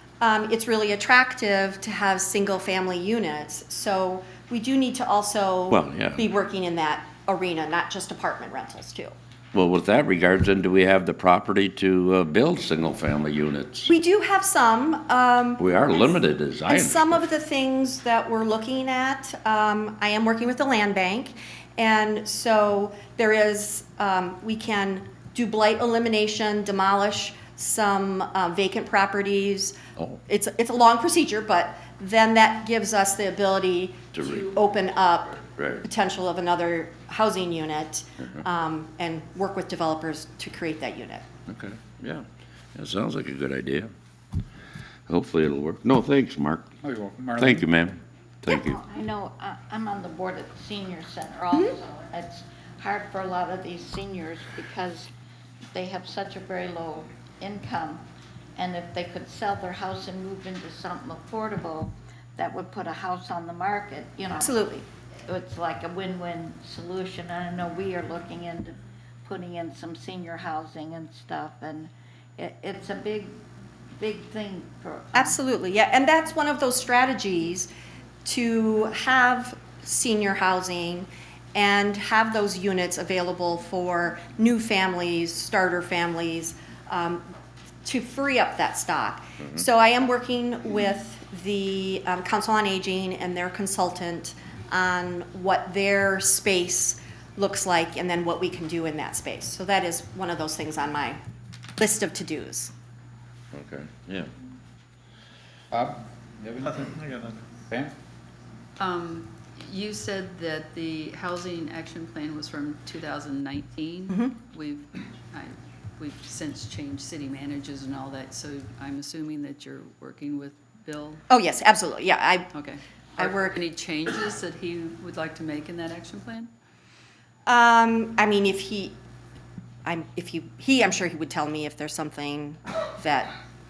um, it's really attractive to have single-family units. So we do need to also Well, yeah. be working in that arena, not just apartment rentals too. Well, with that regards, then do we have the property to uh, build single-family units? We do have some, um, We are limited, as And I understand. some of the things that we're looking at, um, I am working with the land bank, and so there is, um, we can do blight elimination, demolish some uh, vacant properties. Oh. It's, it's a long procedure, but then that gives us the ability To re- to open up Right. Uh-huh. potential of another housing unit, um, and work with developers to create that unit. Okay, yeah, that sounds like a good idea. Hopefully it'll work. No, thanks, Mark. Oh, you're welcome, Marlene. Thank you, ma'am. Thank you. I know, I- I'm on the board at the senior center also. It's hard for a lot of these seniors because they have such a very low income. And if they could sell their house and move into something affordable, that would put a house on the market, you know. Absolutely. It's like a win-win solution. I know we are looking into putting in some senior housing and stuff. And it, it's a big, big thing for. Absolutely, yeah, and that's one of those strategies to have senior housing and have those units available for new families, starter families, um, to free up that stock. So I am working with the um, Council on Aging and their consultant on what their space looks like and then what we can do in that space. So that is one of those things on my list of to-dos. Okay, yeah. Bob, you have anything? I got nothing. Pam? Um, you said that the housing action plan was from two thousand nineteen. We've, I, we've since changed city managers and all that, so I'm assuming that you're working with Bill? Oh, yes, absolutely, yeah, I, Okay. I Are work- Any changes that he would like to make in that action plan? Um, I mean, if he, I'm, if you, he, I'm sure he would tell me if there's something that